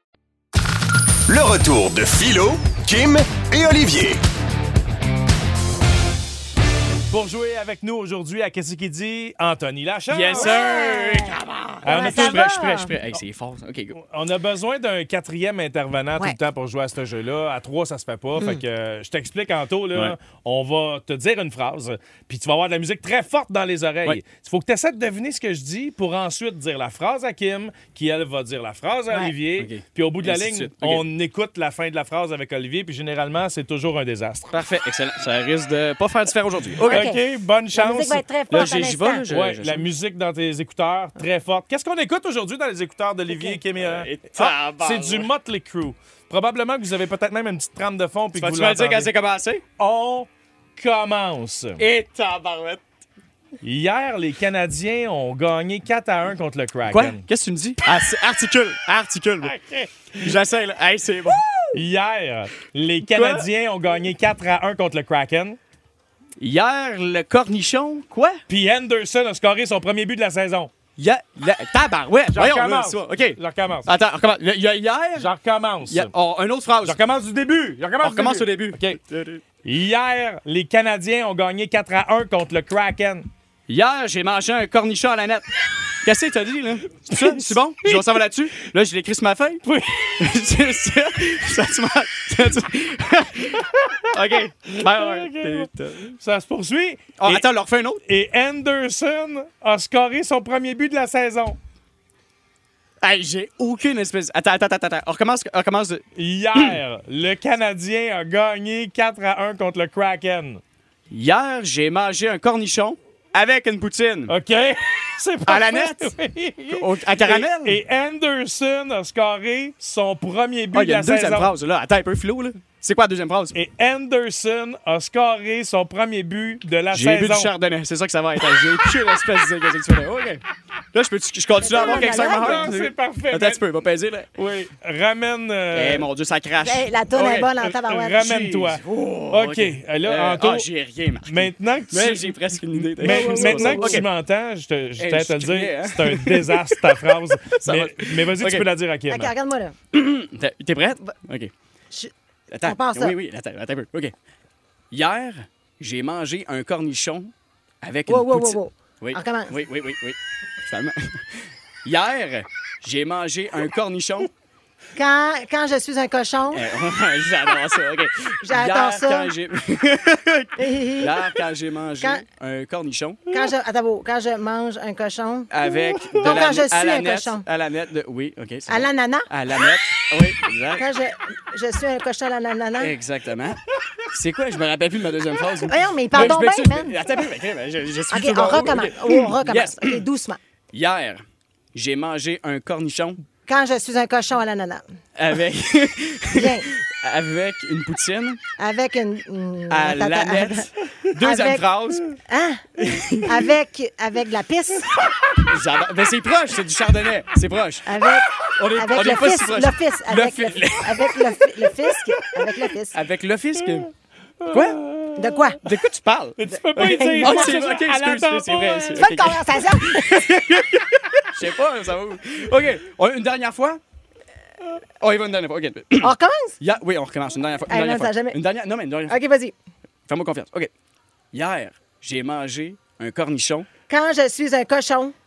Le retour de Philo, Kim et Olivier. Pour jouer avec nous aujourd'hui à Qu'est-ce qui dit Anthony Lachance. Yes, sir! Ouais. Come on! Ah, on a je suis besoin- prêt, je suis prêt, je suis prêt. Hey, c'est fort, ça. OK, go. On a besoin d'un quatrième intervenant tout le temps pour jouer à ce jeu-là. À trois, ça se fait pas. Mm. Fait que euh, je t'explique en tôt, là. Ouais. On va te dire une phrase, puis tu vas avoir de la musique très forte dans les oreilles. Il Ouais. faut que tu essaies de deviner ce que je dis pour ensuite dire la phrase à Kim, qui, elle, va dire la phrase à Ouais. Olivier. OK. Puis au bout de la Ainsi de ligne, suite. OK. on écoute la fin de la phrase avec Olivier, puis généralement, c'est toujours un désastre. Parfait, excellent. Ça risque de pas faire différent aujourd'hui. OK, bonne chance. La musique va être très forte Là, j'y- à j'y vais, l'instant. là, je- Ouais, je- la musique dans tes écouteurs, très forte. Qu'est-ce qu'on écoute aujourd'hui dans les écouteurs d'Olivier Kim et, euh, ah, C'est du Motley Crue. Probablement que vous avez peut-être même une petite trame de fond. Puis que Vas-tu vous me le dire l'entendez. quand c'est commencé? On commence. Et tabarouette! Hier, les Canadiens ont gagné 4 à 1 contre le Kraken. Quoi? Qu'est-ce que tu me dis? Ah, c'est- articule, articule. moi. J'essaie, là. Hey, c'est bon. Hier, les Canadiens ont gagné 4 à 1 contre le Kraken. Hier, le cornichon, quoi? Puis Henderson a scoré son premier but de la saison. Hier, le... tabarouette! Je Voyons, là, recommence. ça. OK. Je recommence. Attends, on recommence. Le- il y a hier, Je recommence. il y a- oh, une autre phrase. Je recommence du début. Je recommence on recommence du au début. OK. Hier, les Canadiens ont gagné 4 à 1 contre le Kraken. Hier, j'ai mangé un cornichon à la nette. Qu'est-ce que t'as dit, là? C'est ça? C'est bon? Je s'en va là-dessus? Là, je l'écris sur ma feuille? Oui. c'est ça? Ça, tu manges? Ça, tu- OK. Ben, ouais. T'es- t'es- Ça se poursuit. Oh, et, attends, on leur refait un autre. et Anderson a scoré son premier but de la saison. Hey, j'ai aucune espèce... Attends, attends, attends, attends. On recommence... On recommence... de- Hier, le Canadien a gagné 4 à 1 contre le Kraken. Hier, j'ai mangé un cornichon avec une poutine. OK? C'est pas À la faux, nette? oui. Au- à caramel? Et, et Anderson a scoré son premier but Ah, il de y a la une deuxième saison. phrase, là. Attends, un peu flou, là. C'est quoi la deuxième phrase? Et Anderson a scoré son premier but de la J'ai bu saison. du chardonnay, c'est ça que ça va être. J'ai aucune espèce de qu'est-ce que tu fais là. OK. Là, je, peux, je continue à avoir quelque chose dans ma Non, tête? c'est parfait. Attends un petit peu, va peser, là. Oui, ramène. Eh euh, mon Dieu, ça crache. Hey, la toune est Ok. bonne en euh, tabarouette. Ramène-toi. Oh, OK. Là, Euh, Anto, ah, j'ai rien marqué. maintenant que tu, Mais j'ai presque une idée. de- mais- Ouais, ouais, maintenant ouais, que ouais, tu ouais. m'entends, je te, je Hey, t'aide je à te le criais, dire, hein. c'est un désastre ta phrase. mais, va. mais vas-y, OK. tu peux la dire à Kim. OK, regarde-moi là. T'es- T'es prête? OK. Bah, Je- Attends. On pense à- oui, oui, attends, attends un peu. OK. Hier, j'ai mangé un cornichon avec Wow, une wow, wow, poutine. wow. Oui. On recommence. oui, oui, oui, oui. Finalement. Hier, j'ai mangé un cornichon. Quand, quand je suis un cochon, Euh, J'adore ça, OK. J'adore Hier, ça. Quand j'ai... quand Hier, Euh, quand j'ai mangé Quand- un cornichon je, attends, bon, quand je mange un cochon, avec de la, quand je à suis la un nette, cochon. À la nette de... Oui, OK. c'est à bon. l'ananas, À la nette. Oui, exact. quand je, je suis un cochon à l'ananas, Exactement. C'est quoi? Je me rappelle plus de ma deuxième phrase. Voyons, mais il parle Ben, je donc m'excuse, bien, mais- man. Attends, un peu, mais, mais je, je suis OK, tout on bon. recommence. OK. On recommence. Yes. OK, doucement. Hier, j'ai mangé un cornichon Quand je suis un cochon à l'ananas, avec, bien, avec une poutine avec une... une- à attends, la attends, nette. Deuxième Avec- phrase. Hein? avec, avec de la pisse, J'adore. Mais c'est proche, c'est du chardonnay. C'est proche. avec... On est, Avec on est le pas si fisc, proche. le fisc, avec fi- le fi- avec le fi- le fisc, avec le fisc. Avec le fisc. Quoi? De quoi? De quoi tu parles? Tu peux pas y dire. Ah, quoi c'est que vrai, ce ok, soit. Elle excuse, attend c'est pas, vrai. hein. c'est- Tu veux ok, une conversation? Je sais pas, ça va où. OK, on- une dernière fois? On y va une dernière fois. OK. On recommence? Hier- oui, on recommence. Une dernière fois. Une Ah, dernière non, fois. ça a jamais- Une dernière... Non, mais une dernière fois. OK, vas-y. Fais-moi confiance. OK. Hier, j'ai mangé un cornichon Quand je suis un cochon.